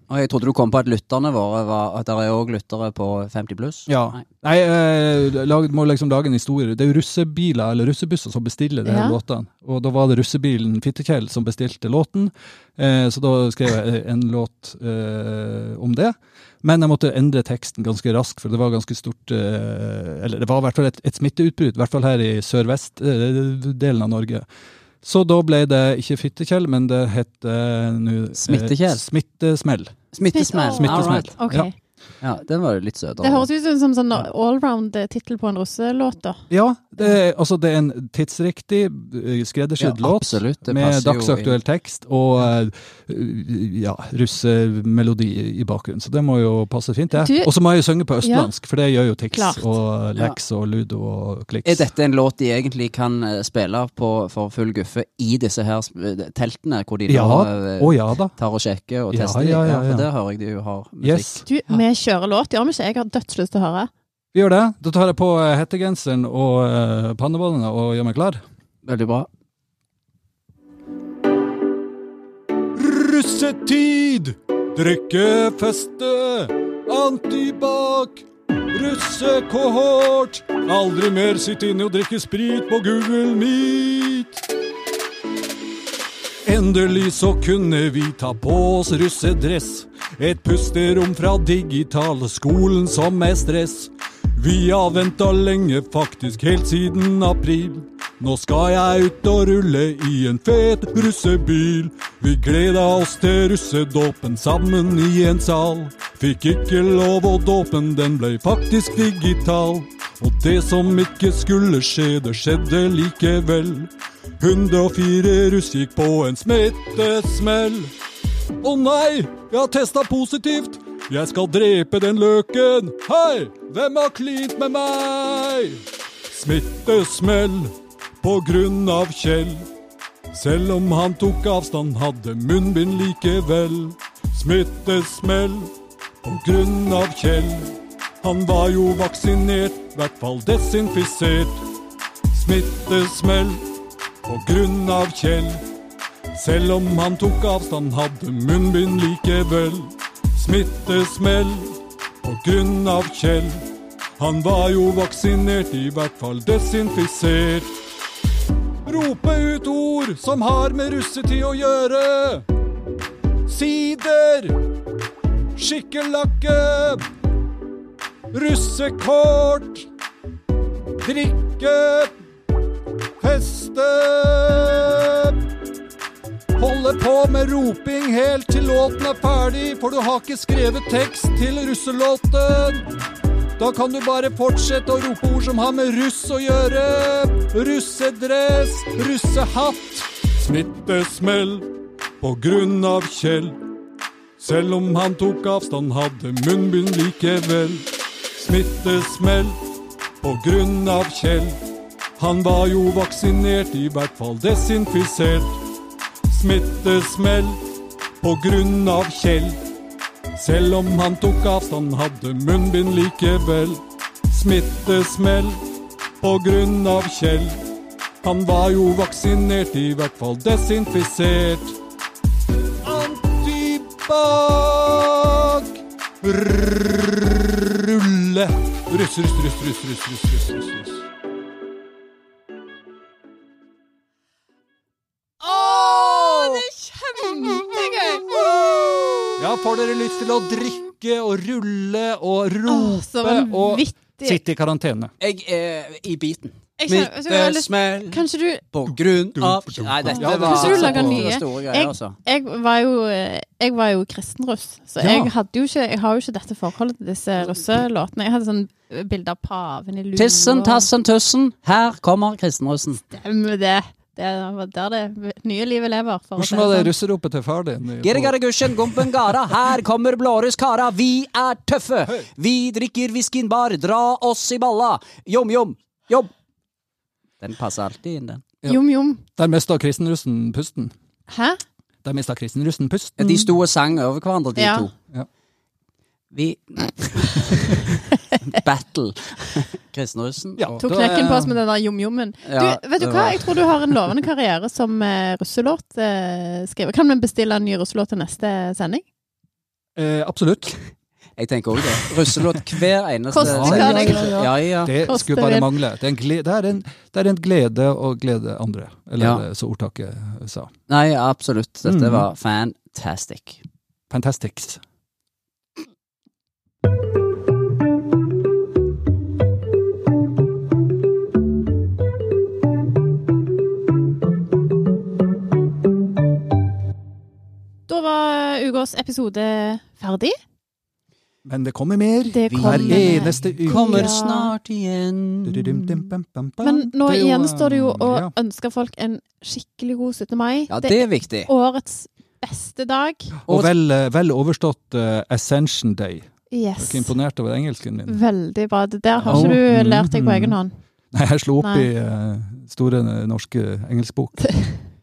Og jeg trodde du kom på at lytterne våre var At det er òg lyttere på 50 pluss. Ja. Nei. Nei, eh, lag, må liksom lage en historie. Det er jo russebiler eller russebusser som bestiller de her Ja. låtene. Og da var det russebilen Fittekjell som bestilte låten, eh, så da skrev jeg en låt eh, om det. Men jeg måtte endre teksten ganske raskt, for det var ganske stort eh, Eller det var i hvert fall et, et smitteutbrudd, i hvert fall her i sørvest-delen av Norge. Så da ble det ikke Fittekjell, men det het eh, nå eh, Smittekjell. Smittesmell. Smittesmell. Smitt- Smittesmell. Alright. Ok. Ja. Ja, den var jo litt altså. søtere. Det høres ut som en sånn allround-tittel på en russelåt, da. Ja, det er, altså det er en tidsriktig, eh, skreddersydd Ja, låt absolutt, det med passer jo dagsaktuell tekst og eh, ja, russemelodi i bakgrunnen. Så det må jo passe fint, det. Du- Og så må jeg jo synge på østlandsk, for det gjør jo Tix Klart. og Lex og Ludo og Er Klix. dette en låt de egentlig kan eh, spille på for full guffe i disse her sp- teltene, hvor de Ja, nå å eh, ja da. tar og sjekker og Ja, tester? ja, ja, ja. For der hører jeg de jo har musikk. Yes, Du, vi kjører låt, gjør vi ikke? Jeg har dødslyst til å høre. vi gjør det. Da tar jeg på eh, hettegenseren og eh, pannebåndene og gjør meg klar. Veldig bra. Russetid! Drikkefeste! Antibac! Russekohort! Aldri mer sitte inne og drikke sprit på Google Meet! Endelig så kunne vi ta på oss russedress. Et pusterom fra digitalskolen som er stress. Vi har venta lenge, faktisk helt siden april. Nå skal jeg ut og rulle i en fet russebil. Vi gleda oss til russedåpen sammen i en sal. Fikk ikke lov, og dåpen den blei faktisk digital. Og det som ikke skulle skje, det skjedde likevel. 104 russ gikk på en smittesmell. Å nei, jeg har testa positivt. Jeg skal drepe den løken. Hei, hvem har klint med meg? Smittesmell på grunn av Kjell. Selv om han tok avstand, hadde munnbind likevel. Smittesmell på grunn av Kjell. Han var jo vaksinert, hvert fall desinfisert. Smittesmell på grunn av Kjell. Selv om han tok avstand, hadde munnbind likevel. Smittesmell på grunn av Kjell. Han var jo vaksinert, i hvert fall desinfisert. Rope ut ord som har med russetid å gjøre. Sider. Skikkelakke. Russekort. Drikke. Feste. Holde på med roping helt til låten er ferdig, for du har ikke skrevet tekst til russelåten. Da kan du bare fortsette å rope ord som har med russ å gjøre. Russedress, russehatt. Smittesmell på grunn av Kjell. Selv om han tok avstand, hadde munnbind likevel. Smittesmell på grunn av Kjell. Han var jo vaksinert, i hvert fall desinfisert smittesmell på grunn av Kjell. Selv om han tok avstand, hadde munnbind likevel. Smittesmell på grunn av Kjell. Han var jo vaksinert, i hvert fall desinfisert. Antibac! Rulle! Russ, russ, russ, russ, russ, russ, russ, russ, russ. Ja, får dere lyst til å drikke og rulle og rope Åh, så og vanvittig. sitte i karantene? Jeg er i biten. Jeg skjønner, jeg Mitt har lyst- smell Kanskje du på grunn av Dum, dum, Nei, dette dum. var Kanskje du lager store, nye? store Jeg- greier, altså. Jeg var jo, eh, jeg var jo kristenruss, så Ja. jeg, hadde jo ikke, jeg har jo ikke dette forholdet til disse russelåtene. Jeg hadde sånn bilde av paven i lue. Tissen, tassen, tussen. Her kommer kristenrussen. Stemmer det. Det var der det nye livet lever. For å si Hvordan var det sånn. russeropet til far din? i- Girgaragusjen, gumpen gara, her kommer blåruss kara, vi er tøffe! Vi drikker whiskyen bar, dra oss i balla! Jom, jom, jom! Den passer alltid inn, den. Ja. Jom, jom. Der mista kristenrussen pusten. Hæ? Der mista kristenrussen pusten. Ja, de sto og sang over hverandre, de Ja. to. Ja. Vi Battle. Kristenrussen. Ja, og- Tok Da eh, knekken på oss er- med den der jom-jommen. Ja, du, vet du det hva? var- Jeg tror du har en lovende karriere som uh, russelåtskriver. kan vi bestille en ny russelåt til neste sending? Eh, absolutt. Jeg tenker òg det. Russelåt hver eneste Koste hva det ja, koste. ja, ja. Det Koste skulle bare vel. mangle. Det er en glede, det er en, det er en glede å glede andre, eller Ja. eh, så ordtaket sa. Nei, absolutt. Dette Mhm. var fantastic. Fantastics. Da var eh, ukas episode ferdig. Men det kommer mer Det hver kommer- eneste uke. Kommer Ja. snart igjen. Men nå Det er jo, eh, gjenstår det jo å ja. ønske folk en skikkelig god 17. mai. Ja, det det er viktig. er årets beste dag. Og vel, eh, vel overstått eh, Ascension Day. Jeg Yes. er ikke imponert over engelsken min. Veldig bra. Det der har Ja. ikke Mhm. du lært deg på egen hånd. Nei, jeg slo opp Nei. i eh, Store eh, norske engelskbok.